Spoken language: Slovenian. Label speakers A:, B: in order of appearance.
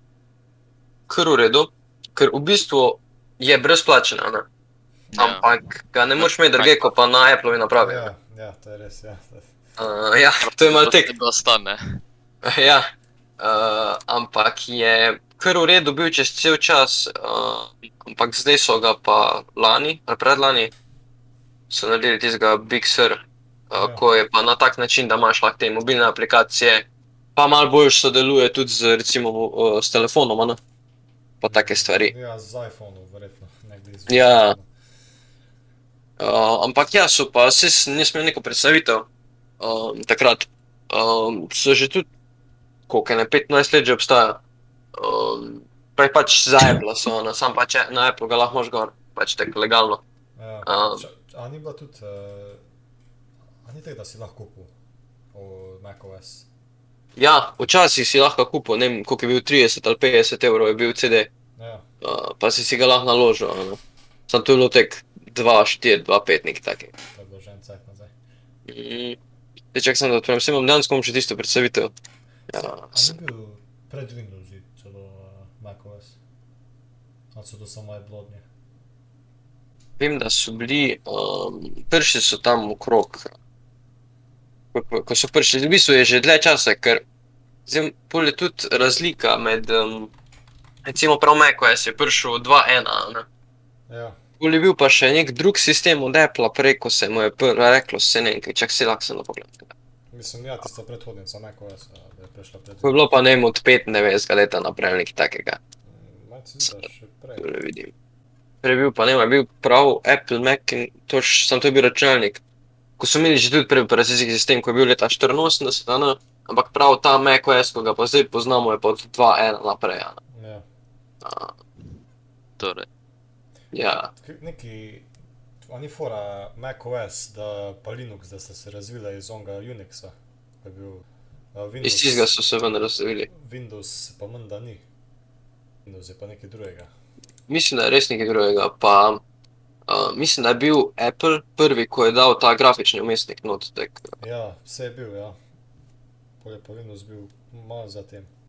A: kar v redu, ker v bistvu je brezplačen, a ne?
B: Ja.
A: ampak ga ne moreš imeti druge kot pa na Apple napravi.
C: Ja, ja, to je res, ja.
A: Uh, ja, to je malo tek.
B: Da stane.
A: Ja, uh, ampak je kar v redu bil čez cel čas, uh, ampak zdaj so ga pa lani ali predlani, so naredili tistega Big Sur, uh,
C: Ja.
A: ko je pa na tak način, da imaš lahko te mobilne aplikacije, pa malo bolj sodeluje tudi z, recimo, uh, s telefonom, a ne? pa take stvari.
C: Ja, z iPhonom, verjetno, nekde iz
A: Ja. Uh, ampak ja, so pa, se nisem imel neko predstavitev uh, takrat. Um, so že tudi, koliko je ne 15 let že obstaja. Um, prej pač za Apple so, na, sam pač je- na Apple ga lahko možeš gor, pač tako legalno.
C: Ja.
A: Um.
C: Ča- A ni bila tudi, uh, a ni tega, da si lahko kupil o macOS?
A: Ja, včasih si lahko kupil, ne vem, koliko je bil 30 ali 50 evrov, je bil CD,
C: Ja,
A: uh, pa si si ga lahko naložil. a ne. Sam tu je bilo tek 2, 4, 2, 5 nek taki.
C: to je bilo že en cajt nazaj.
A: Mm. Zdaj čakaj sem, da odprem, sem imam danes kom še tisto predstavitev. Ja,
C: A
A: s-
C: ni bil pred Windowsi celo uh, macOS? Ali so to samo moje blodnje?
A: Vem, da so bili, um, prišli so tam okrog. Ko, ko- ko so prišli, v bistvu je že dlje časa, ker zdaj pol je tudi razlika med, um, recimo prav MacOS je prišel 2.1.
C: Ja,
A: Pol je bil pa še nek drug sistem od Apple, preko se mu je pr- reklo, se ne, vem, čak si lahko sem pogledal.
C: mislim, ja, tista predhodnica macOS, a, da je prišla pred
A: To je bilo pa ne vem, od 95 leta naprej ali nekaj takega.
C: Mm, Malce se da še prej.
A: Tole vidim. Prej je bil pa ne, vem, je bil prav Apple Mac in toč, sam to je bil računalnik. Ko so imeli že tudi prvi operacijski sistem, ko je bil leta 84, a ne, ampak prav ta Mac OS, ko ga pa zdaj poznamo, je pa od 2.1 naprej. a ne.
C: Ja.
A: A,
B: Torej,
A: Ja,
C: K- Neki, a ni fora macOS, da pa Linux, da sta se razvila iz onega Unixa. ko je bil, a, Windows-
A: iz tistega so se ven razvili.
C: Windows pa menda ni. Windows je pa nekaj drugega.
A: Mislim, da je res nekaj drugega. Pa, uh, mislim, da je bil Apple prvi, ko je dal ta grafični umestnik not. Tak,
C: Ja, vse je bil, ja. Pol je pa Windows bil malo zatem.